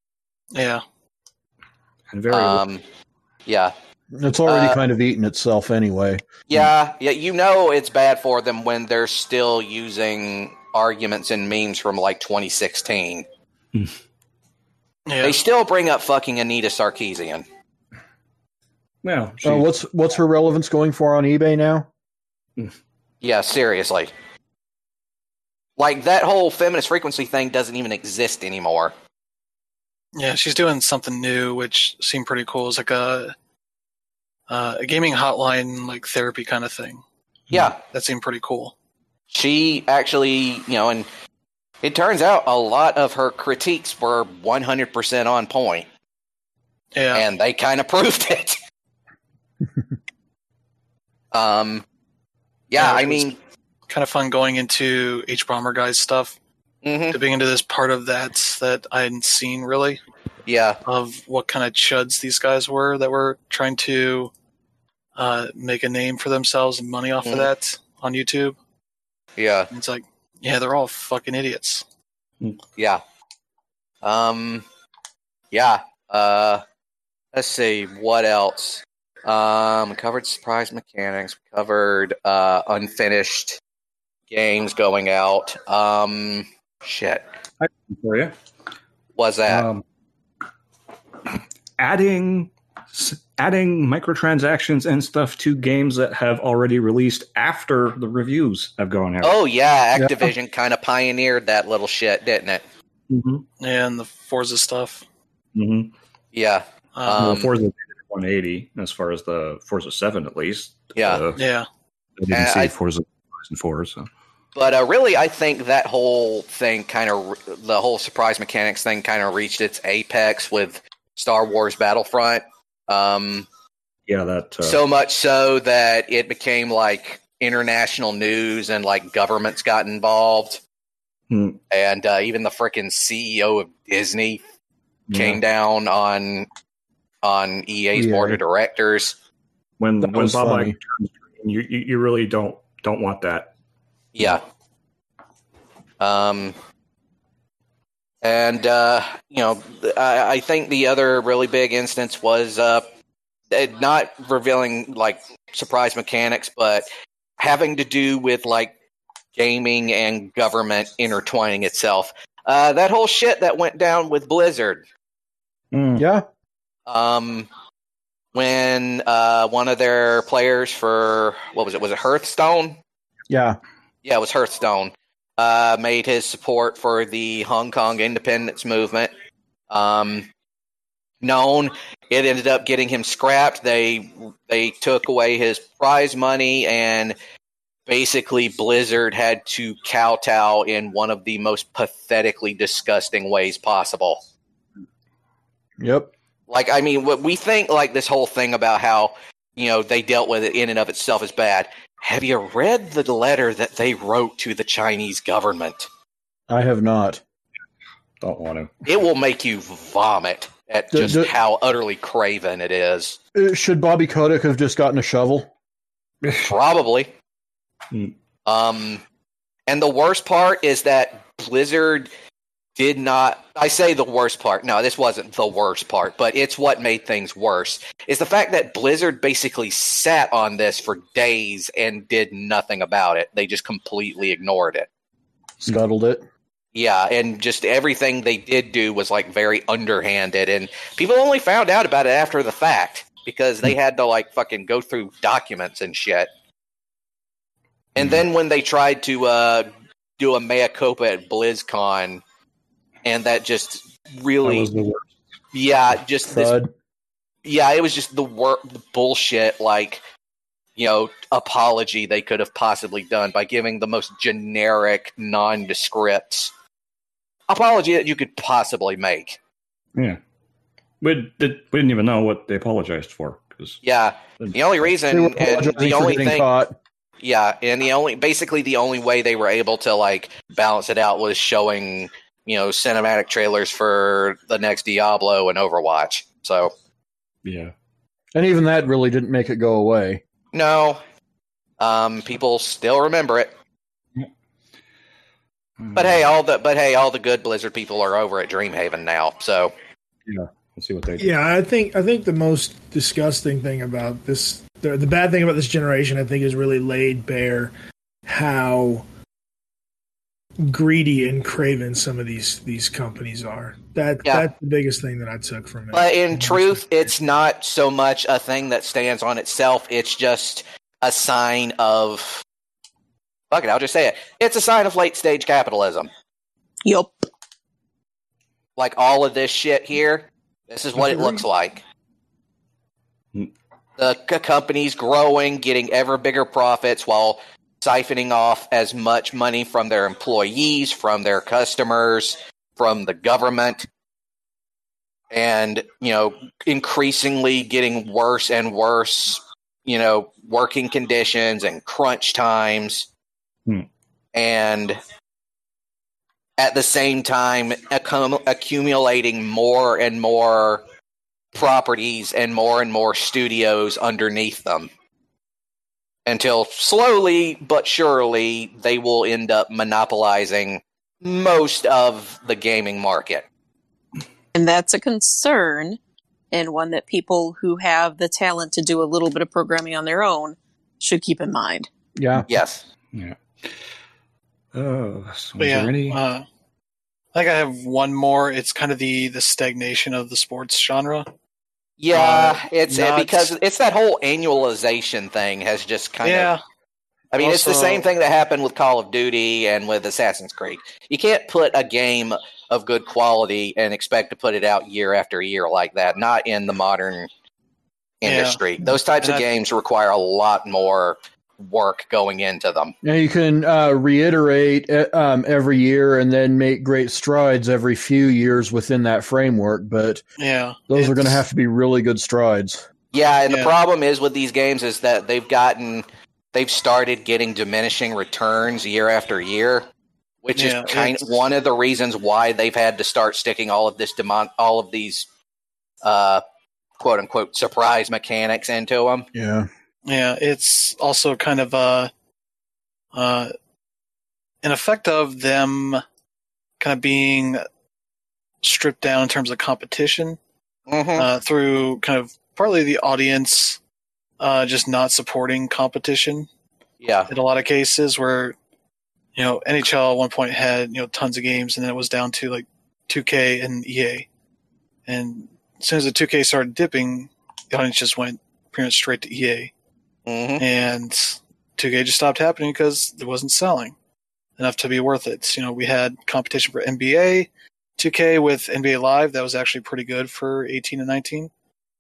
Yeah. And very Um, yeah. It's already Uh, kind of eaten itself anyway. Yeah, yeah, you know it's bad for them when they're still using arguments and memes from like 2016. Yeah. They still bring up fucking Anita Sarkeesian. well, she, Uh, what's what's her relevance going for on eBay now? Yeah, seriously. Like that whole feminist frequency thing doesn't even exist anymore. Yeah, she's doing something new, which seemed pretty cool. It's like a uh, a gaming hotline, like therapy kind of thing. Yeah, That seemed pretty cool. she actually, you know, and it turns out a lot of her critiques were 100% on point, Yeah, and they kind of proved it. um, yeah, Yeah, I mean, kind of fun going into hbomberguy's stuff. mhm, To be into this part of that that I hadn't seen really yeah, of what kind of chuds these guys were that were trying to uh, make a name for themselves and money off Mhm. of that on YouTube. yeah. And it's like, yeah, they're all fucking idiots. Yeah. Um yeah. Uh let's see, what else? Um we covered surprise mechanics, we covered uh unfinished games going out. Um shit. I for you. Was that? Um, adding s- adding microtransactions and stuff to games that have already released after the reviews have gone out. oh yeah, Activision kind of pioneered that little shit, didn't it? Mm-hmm. And the Forza stuff. Mm-hmm. Yeah. Um, well, Forza 180 as far as the Forza 7 at least. Yeah. Uh, yeah, I didn't Uh, see I- Forza Horizon 4, so But uh, really, I think that whole thing kind of, the whole surprise mechanics thing kind of reached its apex with Star Wars Battlefront. Um, yeah, that uh, so much so that it became like international news and like governments got involved. Hmm. And uh, even the freaking CEO of Disney came down on on EA's EA. board of directors. when That when was Bob funny. Iger turns you, you you really don't don't want that. Yeah. Um, and uh, you know, I, I think the other really big instance was uh, not revealing like surprise mechanics, but having to do with like gaming and government intertwining itself. Uh, that whole shit that went down with Blizzard. Mm. Yeah, Um, when uh, one of their players for what was it? Was it Hearthstone? yeah. yeah, it was Hearthstone, uh, made his support for the Hong Kong independence movement um, known. It ended up getting him scrapped. They they took away his prize money, and basically Blizzard had to kowtow in one of the most pathetically disgusting ways possible. Yep. Like, I mean, what we think, like this whole thing about how you know they dealt with it in and of itself is bad. Have you read the letter that they wrote to the Chinese government? I have not. Don't want to. It will make you vomit at D- just d- how utterly craven it is. Uh, Should Bobby Kotick have just gotten a shovel? Probably. Hmm. Um, and the worst part is that Blizzard did not. I say the worst part. No, this wasn't the worst part, but it's what made things worse. Is the fact that Blizzard basically sat on this for days and did nothing about it. They just completely ignored it. Scuttled it. Yeah, and just everything they did do was like very underhanded, and people only found out about it after the fact because they had to like fucking go through documents and shit. And then when they tried to uh, do a mea culpa at BlizzCon, and that just That really, was the worst. yeah, just this yeah, it was just the wor- the bullshit like you know apology they could have possibly done by giving the most generic nondescript apology that you could possibly make. Yeah. We, did, we didn't even know what they apologized for. 'cause- Yeah, the only reason and the only thing caught. Yeah, and the only basically the only way they were able to like balance it out was showing you know cinematic trailers for the next Diablo and Overwatch. So Yeah. And even that really didn't make it go away. no, um, people still remember it. But hey, all the but hey, all the good Blizzard people are over at Dreamhaven now. So yeah, Let's see what they do. Yeah, I think I think the most disgusting thing about this, the, the bad thing about this generation, I think, is really laid bare how greedy and craven some of these these companies are. That Yeah. that's the biggest thing that I took from it. But in truth, it's not so much a thing that stands on itself. It's just a sign of. Fuck it, I'll just say it. It's a sign of late stage capitalism. Yup. Like all of this shit here, this is what it looks like. Hmm. The c- company's growing, getting ever bigger profits while siphoning off as much money from their employees, from their customers, from the government, and, you know, increasingly getting worse and worse, you know, working conditions and crunch times. Hmm. And at the same time, accum- accumulating more and more properties and more and more studios underneath them until slowly but surely they will end up monopolizing most of the gaming market. And that's a concern and one that people who have the talent to do a little bit of programming on their own should keep in mind. Yeah. Yes. Yeah. Oh, so But yeah, there any? uh, I think I have one more. It's kind of the the stagnation of the sports genre. Yeah, Uh, it's because it's that whole annualization thing has just kind yeah, of I mean, it's the same thing that happened with Call of Duty and with Assassin's Creed. You can't put a game of good quality and expect to put it out year after year like that. Not in the modern Yeah. industry. Those types And of I- games require a lot more work going into them. Now you can uh, reiterate uh, um, every year and then make great strides every few years within that framework. But yeah. those are going to have to be really good strides. Yeah, and the problem is with these games is that they've gotten they've started getting diminishing returns year after year, which Yeah, is kind of one of the reasons why they've had to start sticking all of this demand all of these uh quote unquote surprise mechanics into them. Yeah. Yeah, it's also kind of uh, uh, an effect of them kind of being stripped down in terms of competition Mm-hmm. uh, through kind of partly the audience uh, just not supporting competition yeah. in a lot of cases where you know NHL at one point had you know tons of games and then it was down to like 2K and EA, and as soon as the 2K started dipping, the audience just went pretty much straight to EA hmm and 2K just stopped happening because it wasn't selling enough to be worth it. You know, we had competition for NBA, 2K with NBA Live that was actually pretty good for 18 and 19.